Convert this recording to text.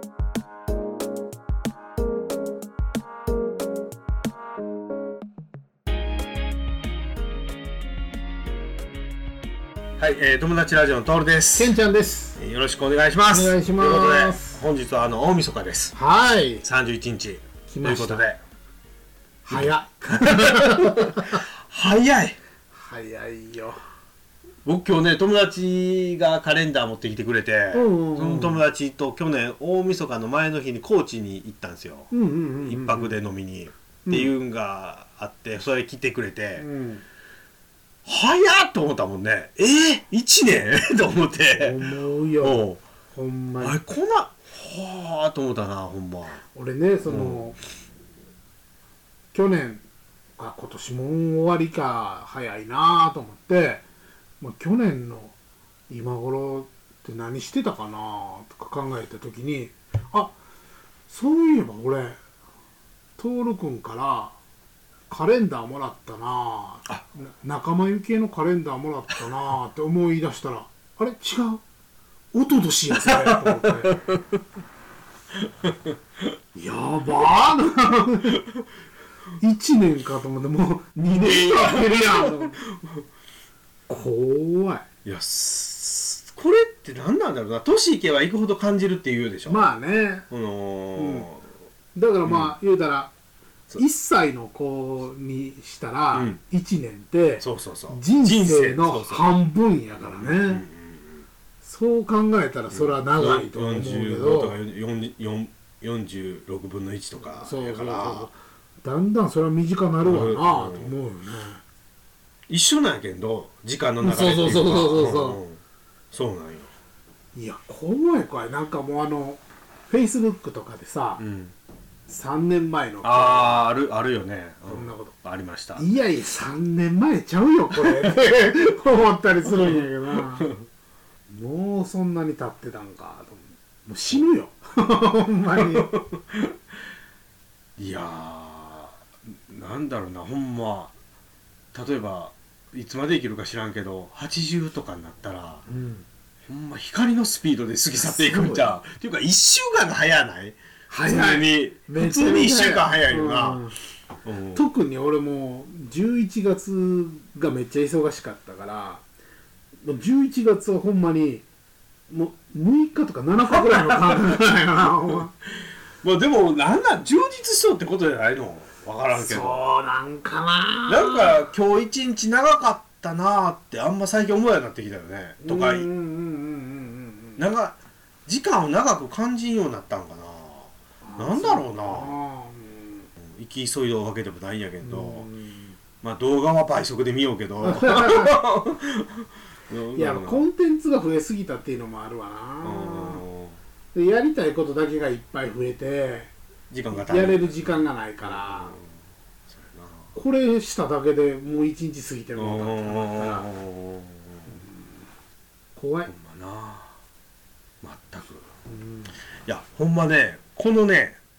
はい、えー、友達ラジオのトールです。けえんちゃんです。ーよろしくお願いします。お願いしますということで、本日はあの大晦日です。はい。三十一日と来いうまこしたとで、早っ。早い。早いよ。僕今日ね友達がカレンダー持ってきてくれて、うんうんうんその友達と去年大晦日の前の日に高知に行ったんですよ。うんうんうん。一泊。で飲みに、っていうのがあって、それ来てくれて。うん。早っと思ったもんね。えー、1年 と思って。思うよ。おうほんあまれ、に。こんな、はーと思ったな、ほんま。俺ね、その。去年。あ、今年も終わりか、早いなぁと思って。まあ、去年の。今頃。って何してたかなぁとか考えた時に。あ。そういえば、俺。トール君から。カレンダーもらったなぁあな仲間由紀恵のカレンダーもらったなーって思い出したらあれ違うおととしやつねと思ってやばーな1年かと思ってもう2年経ってるやんと思って怖いいや、すこれって何なんだろうな。年行けば行くほど感じるっていうでしょ。あ、まあねあのーだからまあ、言うたらそう1歳の子にしたらうん1年ってそうそうそう。人生の人生そうそう半分やからね、そう考えたらそれは長いと思うけ45とど、か40 4 46分の1とかそうやそかうらそうだんだんそれは短なるわなと思うよね、一緒なんやけど時間の流れっていうかそうそうそうそうそうんんそうなんよいや怖い怖いなんかもうあのフェイスブックとかでさ、うん3年前のあああるあるよねうこんなことありましたいやいや3年前ちゃうよこ れって思ったりするんやけどなもうそんなに経ってたんかと思うもう死ぬよ ほんまにいやーなんだろうなほんま例えばいつまで生きるか知らんけど80とかになったらうんほんま光のスピードで過ぎ去っていくんじゃんっていうか1週間が早ない早い普通に普通に1週間早いよな、うんうん特に俺も11月がめっちゃ忙しかったからもう11月はほんまにもう6日とか7日ぐらいの感覚だよなほん ままあでもなんなん充実しそうってことじゃないのわからんけどそうなんかななんか今日一日長かったなーってあんま最近思うようになってきたよね都会うんうんうんうんうんなんか時間を長く感じんようになったんかななんだろうなあ行き急いでわけでもないんやけーど、うんまあ動画は倍速で見ようけどいやコんンテンツが増えすぎたっていうのもあるわなでやりたいことだけがいっぱい増えて時間が足りやないれる時間がないからうんそうやなこれしただけでもう一日過ぎてるうんのうんかうんうんうんらうん怖いほ、んまな全くいやほんまねこのね